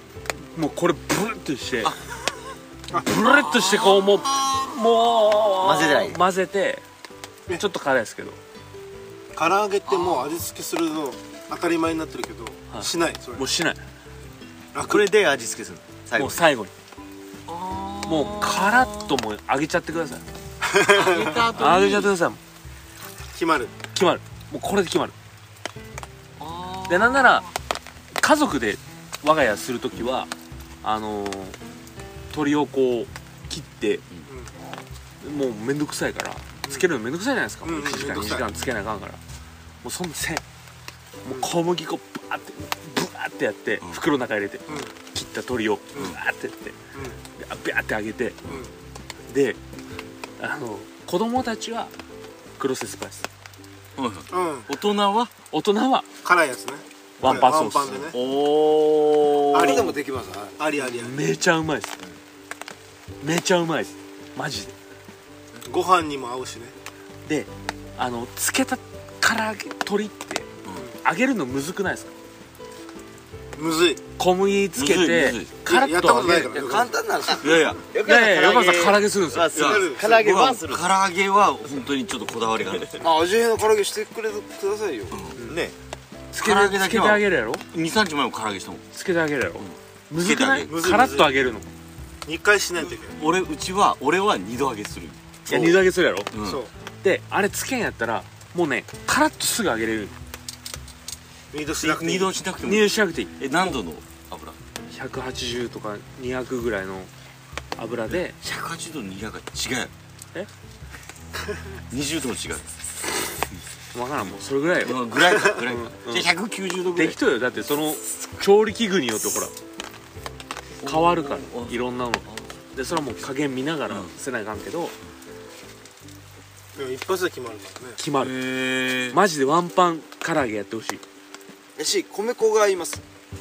もうこれブルッとしてブルッとしてこうもうもう混ぜない混ぜてえちょっと辛いですけど唐揚げってもう味付けするの当たり前になってるけど、はいしないそれもうしない楽これで味付けするの最も後うに最後にもうカラッともう揚げちゃってください揚げた後揚にげちゃってください決まる決まるもうこれで決まるでなんなら家族で我が家する時はあのー鶏をこう切って、もうめんどくさいからつけるのめんどくさいじゃないですか、うんもう1時間めんど2く時さい間つけなあかんからもうそんなせんもう小麦粉バーってブワーってやって、袋の中入れて、ん切った鶏をブワーってやって、であビャーって揚げてうんうんであの子供たちはクロセスパイスうんうん、大人は大人は辛いやつねワンパンソースワンパンでねおおあありれでもできますはいありありありめちゃうまいですめちゃうまいですマジご飯にも合うしねでであの漬けた唐揚げ鶏って揚げるのむずくないですかむずい小麦つけむずいてむずいカラやッったとこ揚とげないるからいや簡単なんですよいやいやよいやいや山田さん唐揚げするんですよはするいや唐揚げはする僕は唐揚げは本当にちょっとこだわりがあるんですよあ味変の唐揚げしてくれくださいよねつけ唐揚てげだつけけはてあげるやろ23日前も唐揚げしたもんつけてあげるやろむずくないつけてあげるむずいカラッと揚げるのい2回しないといけない、俺うちは俺は二度揚げするや二度揚げするやろうんそうであれつけんやったらもうねカラッとすぐ揚げれる二度しなくてい二い度しなくても入手しなくていいえ何度の油180とか200ぐらいの油で180度の200が違う え20度も違うわからんもうそれぐらいようんぐらいかぐらいかうんじゃあ190度ぐらいできとるよだってその調理器具によってほら変わるからおーいろんなのでそれはもう加減見ながらうんせないかんけどでも一発で決まるからね決まるへえマジでワンパン唐揚げやってほしいやし米粉がいます